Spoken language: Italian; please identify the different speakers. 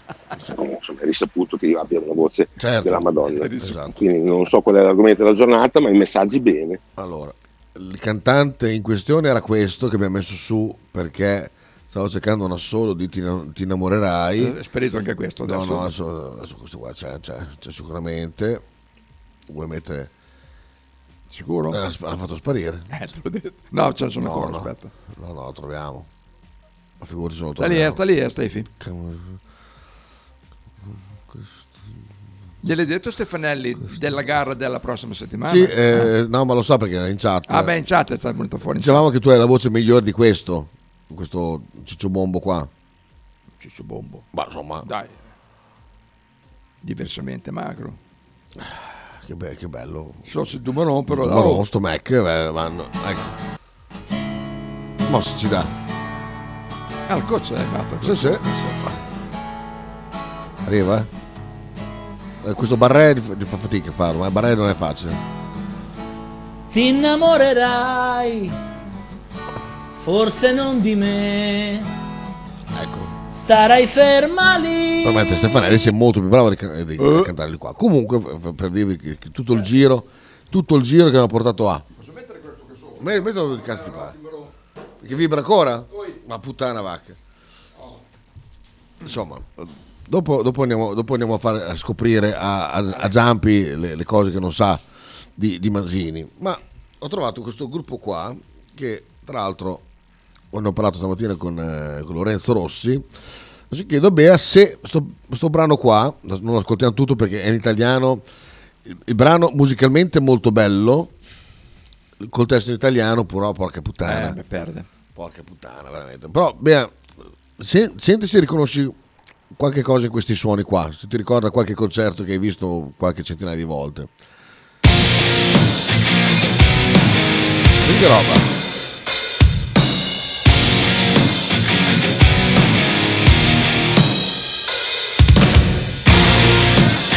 Speaker 1: insomma, è risaputo che io abbia una voce
Speaker 2: Certo.
Speaker 1: della Madonna.
Speaker 2: Esatto.
Speaker 1: Quindi non so qual è l'argomento della giornata, ma i messaggi bene.
Speaker 2: Allora, il cantante in questione era questo che mi ha messo su perché stavo cercando un assolo di Ti, ti innamorerai.
Speaker 3: Eh, è sparito anche questo
Speaker 2: No,
Speaker 3: adesso.
Speaker 2: no, adesso, adesso questo qua c'è, c'è- c'è sicuramente. Vuoi mettere...
Speaker 3: Sicuro?
Speaker 2: Eh, l'ha sp- l'ha fatto sparire.
Speaker 3: Eh, te l'ho detto. No, ce ne sono
Speaker 2: No,
Speaker 3: ancora,
Speaker 2: no.
Speaker 3: aspetta.
Speaker 2: No, no, lo troviamo. Ma figurati se lo
Speaker 3: Sta lì, eh,
Speaker 2: troviamo.
Speaker 3: sta lì, eh, Stefi. Gliel'hai detto Stefanelli della gara della prossima settimana?
Speaker 2: Sì, eh, no, ma lo sa perché era in chat.
Speaker 3: Ah, beh, in chat è stato venuto fuori. in
Speaker 2: Dicevamo che tu hai la voce migliore di questo, questo ciccio bombo qua.
Speaker 3: chat. Ciccio Bombo.
Speaker 2: Ma insomma...
Speaker 3: Dai. Diversamente magro.
Speaker 2: Ah, Che, be- che bello.
Speaker 3: So se Dumaron però...
Speaker 2: Ma
Speaker 3: oh,
Speaker 2: no, sto Mac, eh, vanno. Ecco. Mo se ci dà.
Speaker 3: Ah, il coach è andato.
Speaker 2: Sì, sì. Arriva, eh. Eh, Questo barré gli fa gli fa fatica a farlo, ma il barré non è facile.
Speaker 4: Ti innamorerai, forse non di me.
Speaker 2: Ecco.
Speaker 4: Starai ferma lì.
Speaker 2: Per me te, Stefanelli sei molto più bravo di, ca- di-
Speaker 3: Eh.
Speaker 2: di cantarli qua. Comunque, f- per dirvi che, che tutto il giro, tutto il giro che mi ha portato a. Posso mettere questo che so? Mettilo di cazzo qua. Che vibra ancora? Ma puttana vacca. Insomma, dopo, dopo andiamo, dopo andiamo a, fare- a scoprire a, a, a Giampi le, le cose che non sa di, di Manzini. Ma ho trovato questo gruppo qua che tra l'altro ne ho parlato stamattina con, eh, con Lorenzo Rossi. Adesso chiedo a Bea se sto, sto brano qua, non lo ascoltiamo tutto perché è in italiano, il, il brano musicalmente è molto bello, col testo in italiano però porca puttana.
Speaker 3: Eh, beh, perde.
Speaker 2: Porca puttana, veramente. Però Bea, se- senti se riconosci qualche cosa in questi suoni qua, se ti ricorda qualche concerto che hai visto qualche centinaia di volte. Quindi che roba.